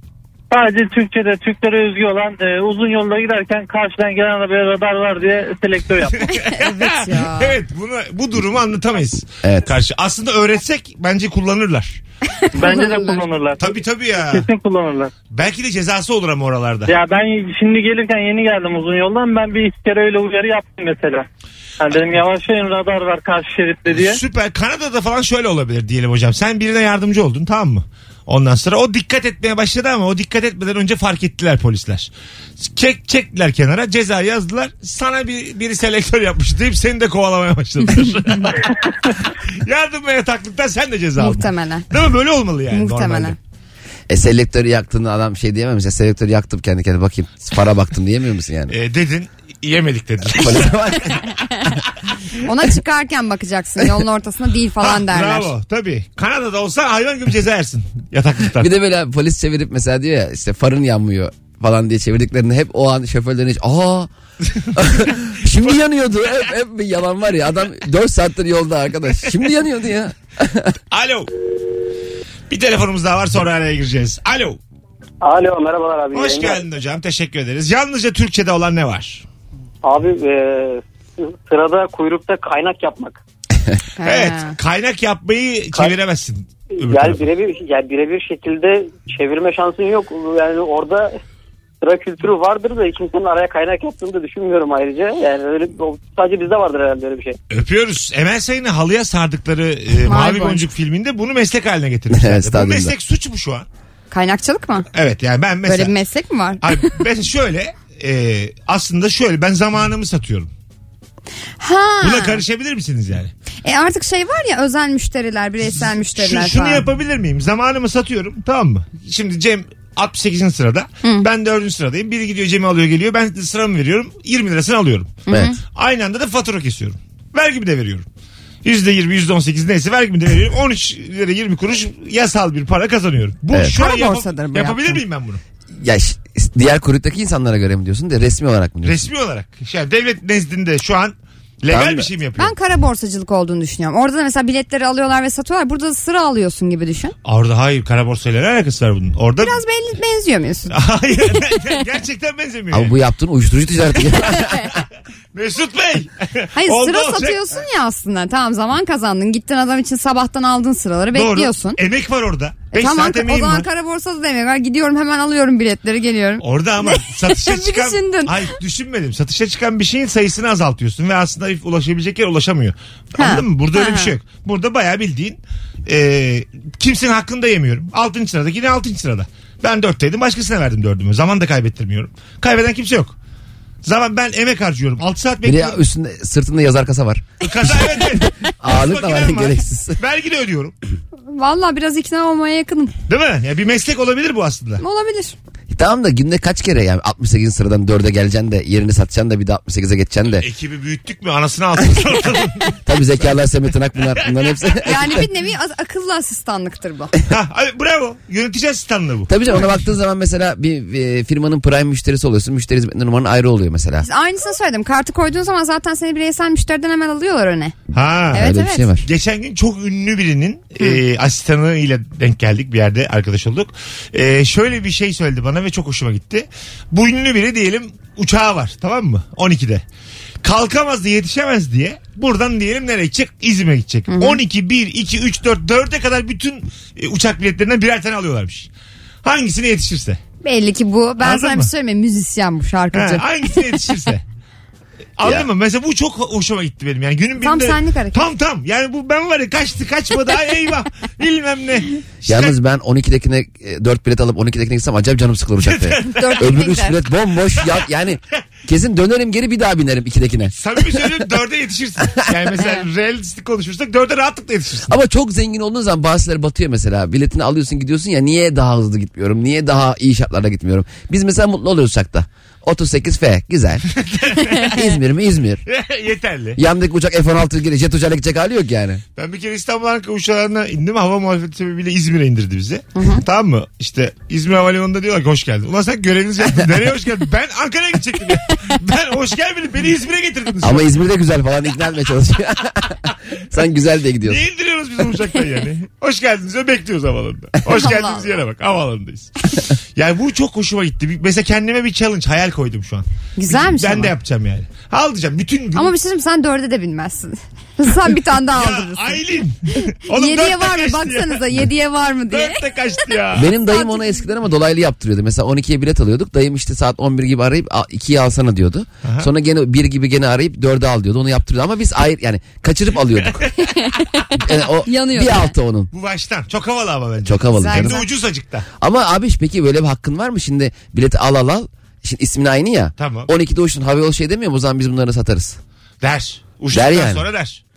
Sadece Türkçe'de Türklere özgü olan e, uzun yolda giderken karşıdan gelen arabaya radar var diye selektör yaptım. Evet ya. Evet bunu, bu durumu anlatamayız. Evet. Karşı. Aslında öğretsek bence kullanırlar. Bence de Kullanırlar. kullanırlar. Tabii tabii ya. Kesin kullanırlar. Belki de cezası olur ama oralarda. Ya ben şimdi gelirken yeni geldim uzun yoldan. Ben bir iki kere öyle uyarı yaptım mesela. Yani dedim yavaşlayın radar var karşı şeritte diye. Süper. Kanada'da falan şöyle olabilir diyelim hocam. Sen birine yardımcı oldun tamam mı? Ondan sonra o dikkat etmeye başladı ama o dikkat etmeden önce fark ettiler polisler. Çek, çektiler kenara ceza yazdılar. Sana bir, biri selektör yapmış deyip seni de kovalamaya başladılar. Yardım ve yataklıktan sen de ceza aldın. Muhtemelen. Değil mi? Böyle olmalı yani Muhtemelen. normalde. E selektörü yaktığında adam şey diyemem mi? Sen Selektörü yaktım kendi kendime bakayım. Para baktım diyemiyor musun yani? E, dedin yemedik dedin. Ona çıkarken bakacaksın yolun ortasında değil falan Ha, derler. Bravo tabii. Kanada'da olsa hayvan gibi ceza yersin yataklıktan. bir de böyle polis çevirip mesela diyor ya işte farın yanmıyor falan diye çevirdiklerinde hep o an şoförlerin hiç aa şimdi yanıyordu. Hep, hep bir yalan var ya adam 4 saattir yolda arkadaş. Şimdi yanıyordu ya. Alo. Bir telefonumuz daha var sonra araya gireceğiz. Alo. Alo merhabalar abi. Hoş geldin hocam. Teşekkür ederiz. Yalnızca Türkçe'de olan ne var? Abi sırada kuyrukta kaynak yapmak. Ha. Evet. Kaynak yapmayı çeviremezsin. öbür Yani tarafa. birebir yani birebir şekilde çevirme şansın yok. Yani orada sıra kültürü vardır da kimsenin araya kaynak yaptığını da düşünmüyorum ayrıca. Yani öyle o- sadece bizde vardır herhalde öyle bir şey. Öpüyoruz. Emel Sayın'ı halıya sardıkları e, Mavi Boncuk. Boncuk filminde bunu meslek haline getirmişler. Evet, Bu stadyumda. meslek suç mu şu an? Kaynakçılık mı? Evet yani ben mesela. Böyle bir meslek mi var? Ay, ben şöyle e, aslında şöyle ben zamanımı satıyorum. Ha. Buna karışabilir misiniz yani? E artık şey var ya özel müşteriler, bireysel müşteriler Şu, şunu falan. yapabilir miyim? Zamanımı satıyorum tamam mı? Şimdi Cem 68. sırada. Ben 4. sıradayım. Biri gidiyor Cem'i alıyor geliyor. Ben sıramı veriyorum. 20 lirasını alıyorum. Evet. Aynı anda da fatura kesiyorum. Vergimi de veriyorum. %20, %18 neyse vergimi de veriyorum. 13 lira 20 kuruş yasal bir para kazanıyorum. Bu Evet. şu an Kara yapa- borsadır bu yapabilir yaptığın. miyim ben bunu? Ya ş- diğer kuyruktaki insanlara göre mi diyorsun de resmi olarak mı diyorsun? Resmi olarak. Yani devlet nezdinde şu an legal Ben de- bir şey mi yapıyorum? Ben kara borsacılık olduğunu düşünüyorum. Orada da mesela biletleri alıyorlar ve satıyorlar. Burada da sıra alıyorsun gibi düşün. Orada hayır kara borsayla ne alakası var bunun? Orada Biraz belli benziyor musun? Hayır gerçekten benzemiyor. Ama bu yaptığın uyuşturucu ticareti. Mesut Bey. Hayır Oldu sıra olacak. satıyorsun ya aslında. Tamam zaman kazandın. Gittin adam için sabahtan aldın sıraları Doğru. bekliyorsun. Emek var orada. E 5 tamam saat o emeğim zaman var. kara borsada da emeği var. Gidiyorum hemen alıyorum biletleri geliyorum. Orada ama satışa Bir çıkan... düşündün. Hayır düşünmedim. Satışa çıkan bir şeyin sayısını azaltıyorsun ve aslında ulaşabilecek yer ulaşamıyor. Ha. Anladın mı? Burada Ha, öyle bir ha. şey yok. Burada bayağı bildiğin e, kimsenin hakkını da yemiyorum. Altıncı sırada yine altıncı sırada. Ben dörtteydim başkasına verdim dördümü. Zaman da kaybettirmiyorum. Kaybeden kimse yok. Zaman ben emek harcıyorum. 6 saat Bir de ya bekliyorum. üstünde sırtında yazar kasa var. Kaza evet, evet. Ağırlık da var, Makinem gereksiz. Vergi de ödüyorum. Valla biraz ikna olmaya yakınım. Değil mi? Ya bir meslek olabilir bu aslında. Olabilir. E Tamam da günde kaç kere yani 68 sıradan 4'e geleceksin de yerini satacaksın da bir de 68'e geçeceksin de. Ekibi büyüttük mü anasını alsın ortadan. Tabii zekalar Semetin Akpınar bunların hepsi. Yani bir nevi az- akıllı asistanlıktır bu. ha, abi, bravo. Yönetici asistanlığı bu. Tabii canım ona baktığın zaman mesela bir, bir firmanın prime müşterisi oluyorsun. Müşteri hizmetleri numaranın ayrı oluyor mesela. Aynısını söyledim. Kartı koyduğun zaman zaten seni bireysel müşteriden hemen alıyorlar öne. Ha. Evet, Öyle evet. bir şey var. Geçen gün çok ünlü birinin e, asistanıyla denk geldik bir yerde arkadaş olduk. E, şöyle bir şey söyledi bana ve çok hoşuma gitti. Bu ünlü biri diyelim uçağı var tamam mı 12'de. Kalkamaz diye yetişemez diye buradan diyelim nereye gidecek? İzmir'e gidecek. 12, 1, 2, 3, 4, 4'e kadar bütün e, uçak biletlerinden birer tane alıyorlarmış. Hangisine yetişirse. Belli ki bu. Ben Anladın sana mı? bir şey söyleyeyim mi? Müzisyen bu şarkıcı. Ha, hangisine yetişirse. Anladın Ya. mı? Mesela bu çok hoşuma gitti benim. Yani günün Tam birinde- senlik hareket. Tam tam. Yani bu ben var ya kaçtı kaçmadı. Ay eyvah. Bilmem ne. İşte- Yalnız ben 12'dekine 4 bilet alıp 12'dekine gitsem acayip canım sıkılır uçakta. Dört Öbür tekrar. 3 bilet bomboş. Ya, yani kesin dönerim geri bir daha binerim 2'dekine. Samimi söylüyorum dörde yetişirsin. Yani mesela realistik konuşursak dörde rahatlıkla yetişirsin. Ama çok zengin olduğun zaman bazıları batıyor mesela. Biletini alıyorsun gidiyorsun ya niye daha hızlı gitmiyorum? Niye daha iyi şartlarda gitmiyorum? Biz mesela mutlu oluyoruz uçakta. 38F güzel. İzmir mi İzmir? Yeterli. Yandaki uçak F-16 geliyor. Jet uçağıyla gidecek hali yok yani. Ben bir kere İstanbul Ankara uçağına indim. Hava muhalefeti sebebiyle İzmir'e indirdi bizi. Tamam mı? İşte İzmir Havalimanı'nda diyorlar ki hoş geldin. Ulan sen görevinizi yaptın. Nereye hoş geldin? Ben Ankara'ya gidecektim. ya. ben hoş gelmedim. Beni İzmir'e getirdiniz. Ama İzmir'de güzel falan ikna etmeye çalışıyor. Sen güzel diye gidiyorsun. Ne indiriyoruz biz bu uçaktan yani? Hoş geldiniz ve bekliyoruz havalarında. Hoş Allah geldiniz Allah. yere bak havalarındayız. yani bu çok hoşuma gitti. Bir- Mesela kendime bir challenge hayal koydum şu an. Güzelmiş Ben ama. de yapacağım yani. Al diyeceğim bütün gün. Ama bir şey söyleyeyim mi? sen dörde de binmezsin. sen bir tane daha Ya, aldırırsın. Aylin. Yediye dörtte var mı? kaçtı Ya. Baksanıza yediye var mı diye. Dörtte kaçtı ya. Benim dayım onu eskiden ama dolaylı yaptırıyordu. Mesela 12'ye bilet alıyorduk. Dayım işte saat 11 gibi arayıp 2'yi alsana diyordu. Sonra gene 1 gibi gene arayıp 4'e al diyordu. Onu yaptırıyordu ama biz ayrı yani kaçırıp alıyorduk. yani o Yanıyor bir yani. altı onun. Bu baştan. Çok havalı ama bence. Çok havalı Güzel, Hem canım. de güzel. ucuz acıkta. Ama abi peki böyle bir hakkın var mı? Şimdi bileti al al al. Şimdi ismin aynı ya. Tamam. 12'de uçtun havayolu şey demiyor mu? O zaman biz bunları satarız. Der. Uçtuktan Der yani. sonra der.